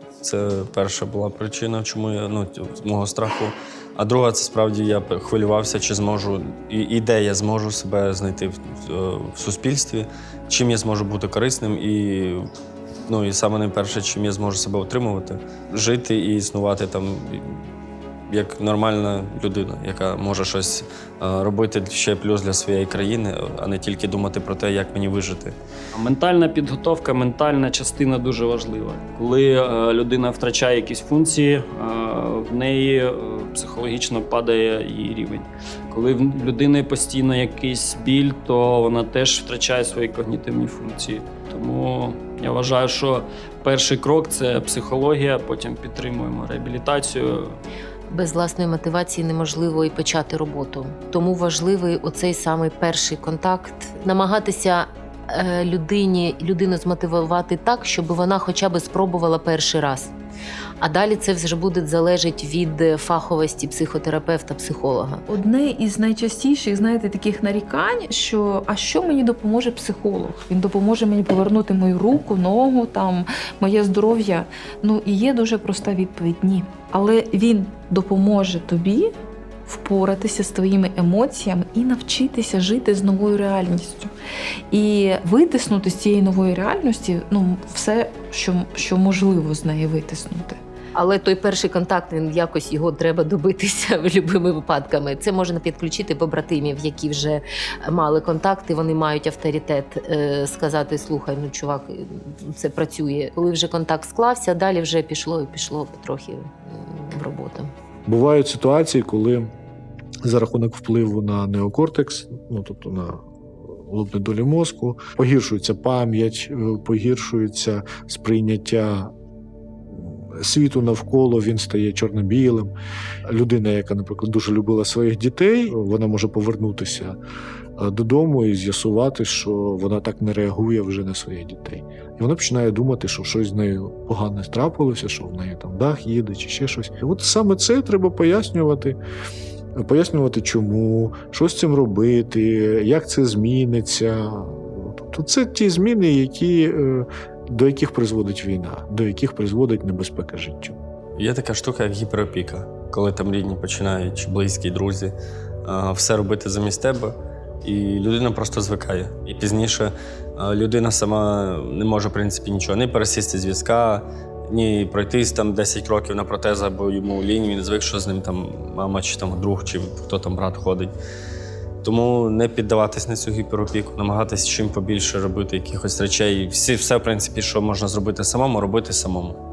Це перша була причина, чому я ну, з мого страху. А друга, це справді я хвилювався, чи зможу і, і де я зможу себе знайти в, в суспільстві, чим я зможу бути корисним, і, ну, і саме найперше, чим я зможу себе утримувати, жити і існувати там як нормальна людина, яка може щось е, робити ще плюс для своєї країни, а не тільки думати про те, як мені вижити. Ментальна підготовка, ментальна частина дуже важлива. Коли е, людина втрачає якісь функції, е, в неї психологічно падає її рівень. Коли в людини постійно якийсь біль, то вона теж втрачає свої когнітивні функції. Тому я вважаю, що перший крок це психологія, потім підтримуємо реабілітацію. Без власної мотивації неможливо і почати роботу. Тому важливий оцей самий перший контакт, намагатися е, людині людину змотивувати так, щоб вона хоча б спробувала перший раз. А далі це вже буде залежати від е, фаховості психотерапевта, психолога. Одне із найчастіших, знаєте, таких нарікань, що а що мені допоможе психолог? Він допоможе мені повернути мою руку, ногу, там моє здоров'я. Ну і є дуже проста відповідь ні. Але він допоможе тобі впоратися з твоїми емоціями і навчитися жити з новою реальністю. І витиснути з цієї нової реальності ну, все, що, що можливо з неї витиснути. Але той перший контакт він якось його треба добитися любими випадками. Це можна підключити побратимів, які вже мали контакти. Вони мають авторитет е, сказати: слухай, ну чувак, це працює. Коли вже контакт склався, далі вже пішло і пішло потрохи в роботу. Бувають ситуації, коли за рахунок впливу на неокортекс, ну тобто на лобні долі мозку, погіршується пам'ять, е, погіршується сприйняття світу навколо, він стає чорно-білим. Людина, яка, наприклад, дуже любила своїх дітей, вона може повернутися е, додому і з'ясувати, що вона так не реагує вже на своїх дітей. І вона починає думати, що щось з нею погане трапилося, що в неї там дах їде чи ще щось. І от саме це треба пояснювати. Пояснювати, чому, що з цим робити, як це зміниться. Тобто це ті зміни, які, е, до яких призводить війна, до яких призводить небезпека життю. Є така штука, як гіперопіка, коли там рідні починають, чи близькі, друзі, все робити замість тебе, і людина просто звикає. І пізніше людина сама не може, в принципі, нічого, не пересісти з візка, ні пройтись там 10 років на протеза, бо йому лінь, він звик, що з ним там мама чи там друг, чи хто там брат ходить. Тому не піддаватись на цю гіперопіку, намагатись чим побільше робити якихось речей. Всі, все, в принципі, що можна зробити самому, робити самому.